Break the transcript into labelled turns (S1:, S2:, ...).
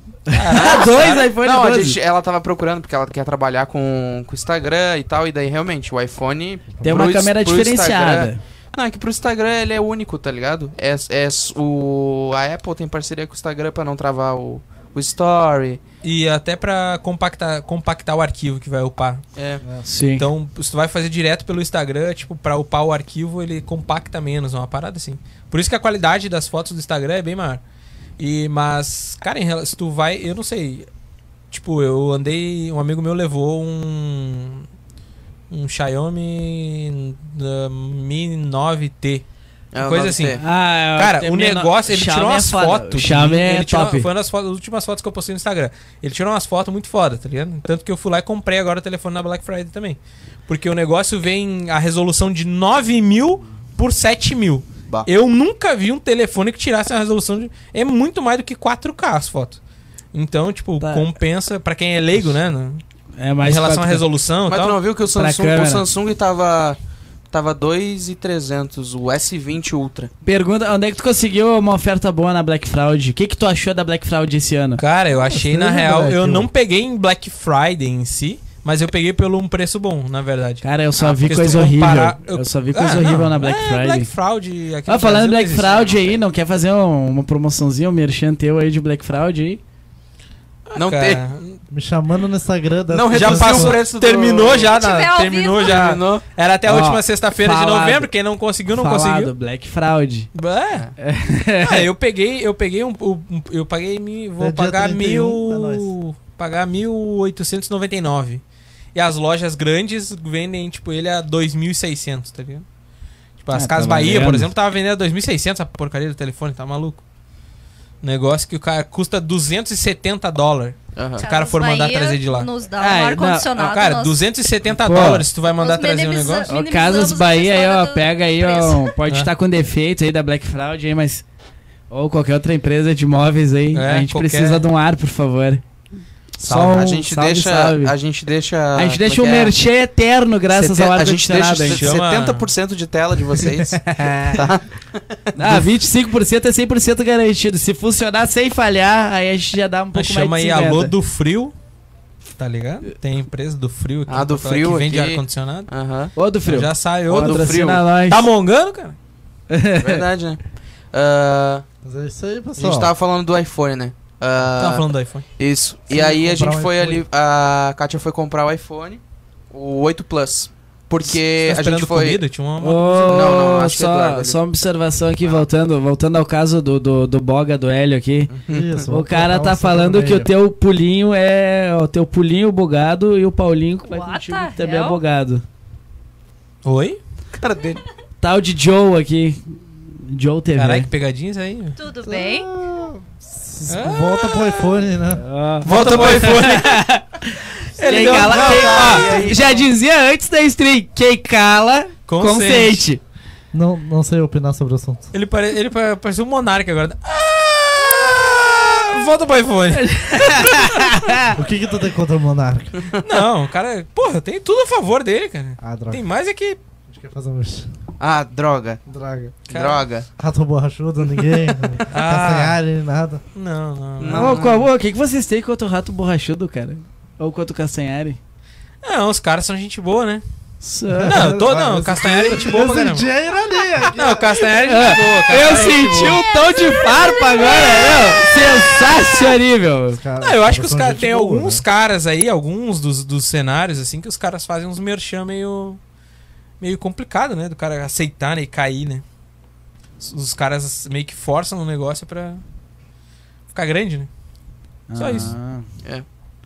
S1: Ah, dois iPhone
S2: Não, a
S1: 12.
S2: gente, ela tava procurando porque ela quer trabalhar com com o Instagram e tal. E daí realmente o iPhone.
S1: Tem uma
S2: pro is-
S1: câmera
S2: pro Instagram-
S1: diferenciada.
S2: Não, é que pro Instagram ele é único, tá ligado? É, é s- o, a Apple tem parceria com o Instagram pra não travar o, o Story.
S3: E até pra compactar, compactar o arquivo que vai upar.
S2: É.
S1: Sim.
S3: Então, se tu vai fazer direto pelo Instagram, tipo, pra upar o arquivo, ele compacta menos, é uma parada assim. Por isso que a qualidade das fotos do Instagram é bem maior. E, mas, cara, em rela- se tu vai, eu não sei. Tipo, eu andei, um amigo meu levou um um Xiaomi uh, Mi 9T.
S2: É, o
S3: Coisa
S2: 9T.
S3: assim.
S1: Ah,
S3: Cara,
S1: tem
S3: o
S1: menor-
S3: negócio, ele
S1: Xiaomi
S3: tirou
S1: é
S3: umas
S1: foda.
S3: fotos.
S1: Xiaomi
S3: ele
S1: é
S3: tirou-
S1: top.
S3: Foi uma das, fotos- das últimas fotos que eu postei no Instagram. Ele tirou umas fotos muito foda, tá ligado? Tanto que eu fui lá e comprei agora o telefone na Black Friday também. Porque o negócio vem a resolução de 9 mil por 7 mil.
S2: Bah.
S3: Eu nunca vi um telefone que tirasse a resolução de. É muito mais do que 4K as fotos. Então, tipo,
S1: Tá.
S3: compensa pra quem é leigo, né? no-
S1: É
S3: Em
S1: mais
S3: relação à
S1: quatro-
S3: resolução e
S2: Mas tu
S3: tal.
S2: não viu que o
S1: Então, Pra
S2: Samsung,
S1: câmera.
S2: o Samsung tava, tava 2,300, o S20 Ultra.
S1: Pergunta, onde é que tu conseguiu uma oferta boa na Black Fraud? O que que tu achou da Black Fraud esse ano?
S3: Cara, eu achei, na
S4: lembra
S1: é
S3: real, eu
S4: daquilo?
S3: não peguei em Black Friday em si, mas eu peguei pelo um preço bom, na verdade.
S1: Cara, eu só
S3: Ah,
S1: vi
S3: porque se
S1: coisa
S3: tu
S1: horrível.
S3: comparar-
S1: Eu...
S3: eu-
S1: só vi coisa
S3: Ah,
S1: horrível
S3: não,
S1: na Black
S3: é,
S1: Friday.
S3: Black Fraud aqui
S1: Ah,
S3: no
S1: falando
S3: Brasil
S1: em
S3: não
S1: Black
S3: existe,
S1: Fraud
S3: né?
S1: aí, não quer fazer um- uma promoçãozinha, um merchan teu aí de Black Fraud aí?
S2: Não
S3: Cara,
S2: tem.
S4: Me chamando no Instagram da
S2: Não
S3: Já
S2: reduziu
S3: passou,
S2: o preço do-
S3: terminou já,
S5: Se tiver
S3: na,
S5: ao
S3: terminou
S5: vivo.
S3: já.
S2: Terminou.
S3: Era até a
S1: Ó,
S3: última sexta-feira de
S1: falado.
S3: novembro, quem não conseguiu, não
S1: Falado,
S3: conseguiu.
S1: Black Fraud.
S3: É. Ah, eu peguei, eu peguei um, um- eu paguei mil, vou
S4: É dia
S3: pagar
S4: 31, é
S3: mil,
S4: nóis.
S3: pagar 1899. E as lojas grandes vendem tipo ele a 2600, tá ligado? Tipo, as
S1: Ah,
S3: Casas
S1: tá
S3: Bahia, por
S1: valendo.
S3: exemplo, tava vendendo a 2600 a porcaria do telefone, tá maluco? Negócio que o cara custa 270 dólares.
S2: Aham.
S3: o cara for mandar
S5: Bahia
S3: trazer de lá.
S5: Nos dá
S1: Ah,
S5: um
S1: não,
S3: Não,
S5: ar-condicionado.
S3: cara,
S5: nós-
S3: 270
S1: Pô.
S3: dólares tu vai mandar
S5: Nós
S3: trazer um
S5: minimiza-
S3: negócio.
S1: Ó,
S5: Minimizamos
S1: Casas
S5: a
S1: Bahia aí, ó,
S5: história do
S1: pega aí, ó,
S5: preço.
S1: um- pode
S3: É.
S1: estar com defeito aí da Black Fraud aí, mas... Ou qualquer outra empresa de imóveis aí,
S3: É,
S1: a gente
S3: qualquer-
S1: precisa de um ar, por favor. Só
S2: a
S1: um
S2: gente
S1: salve,
S2: deixa,
S1: salve.
S2: a gente deixa,
S1: A gente deixa o
S2: como é que é?
S1: merchan eterno graças
S2: Seten-
S1: ao
S2: A gente deixa
S1: ar-condicionado, hein?
S3: gente. Chama-
S2: 70% de tela de vocês. tá?
S1: Ah, 25% é 100% garantido. Se funcionar sem falhar, aí a gente já dá um pouco
S3: Chama
S1: mais de
S3: aí Alô
S1: 50.
S3: do Frio. Tá ligado? Tem empresa do Frio aqui.
S2: Ah,
S3: em
S2: do
S3: Porto Alegre
S2: Frio
S3: que vende
S2: aqui.
S3: ar-condicionado.
S2: Aham.
S1: Ô, do frio.
S3: Já Tá saiu.
S2: Ô, do Tá
S1: Patrocina
S2: frio.
S1: nós.
S2: É
S3: Tá mongando, cara?
S2: Verdade, né? Ah,
S4: Mas é isso aí,
S2: A
S4: pessoal.
S2: gente
S3: tá-
S2: tava falando do iPhone, né? Ah,
S3: Tava falando do iPhone.
S2: Isso. E
S4: Fui
S2: aí a
S4: comprar
S2: gente
S4: um
S2: foi
S4: iPhone.
S2: ali. A Kátia foi comprar o iPhone, o 8 Plus. Porque
S3: Você tá
S2: a gente
S3: esperando
S2: foi.
S3: Comida? Tinha uma...
S1: Ô,
S3: uma-
S2: não, não, acho que é do
S1: só,
S2: Eduardo ali.
S1: só uma observação aqui, voltando, voltando ao caso do, do, do Boga, do Hélio aqui.
S4: Isso,
S1: O
S4: vou
S1: cara
S4: colocar
S1: tá
S4: você no
S1: falando que o
S4: meio.
S1: teu pulinho é. O teu pulinho bugado e o Paulinho que vai
S5: What
S1: contigo
S5: the
S1: que também é
S5: hell?
S1: bugado.
S3: Oi?
S2: Cara dele.
S1: Tal de Joe aqui. Joe TV.
S3: Caralho, que pegadinha isso aí. meu.
S5: Tudo bem?
S4: S- Volta pro iPhone, né?
S1: Ah.
S3: Volta pro iPhone.
S1: Quem
S3: deu-
S1: cala,
S3: Não,
S1: quem-
S3: tá,
S1: ó, já dizia antes da stream, quem cala,
S3: Consente.
S1: consente.
S4: Não, não sei opinar sobre o assunto.
S3: Ele, pare... ele pa- parecia um monarca agora. Ah! Volta pro iPhone. Ah.
S4: O que que tu tem contra o Monarca?
S3: Não, o cara... Porra, tem tudo a favor dele, cara.
S4: Ah, droga.
S3: Tem mais é que...
S4: A gente quer fazer um...
S2: Ah, droga.
S4: Droga.
S3: Cara.
S2: Droga.
S4: Rato borrachudo, ninguém. né? Ah. Castanhari, nada.
S3: Não, não. não.
S1: Não, qual- o que, que vocês têm contra o rato borrachudo, cara? Ou contra o Castanhari?
S3: Não, os caras são gente boa, né?
S1: Só-
S3: Não, eu tô, não. O Castanhari é gente boa pra caramba.
S4: é ironia.
S3: Não, o Castanhari é gente boa, cara.
S1: Ah, Eu senti um tom de farpa né? agora, não? Sensacional!
S3: Não, eu acho que os caras. Tem alguns
S2: né?
S3: caras aí, alguns dos, dos cenários, assim, que os caras fazem uns merchan meio. meio complicado, né? Do cara aceitar né, e cair, né? Os, os caras meio que forçam o negócio pra. ficar grande, né? Só isso. É.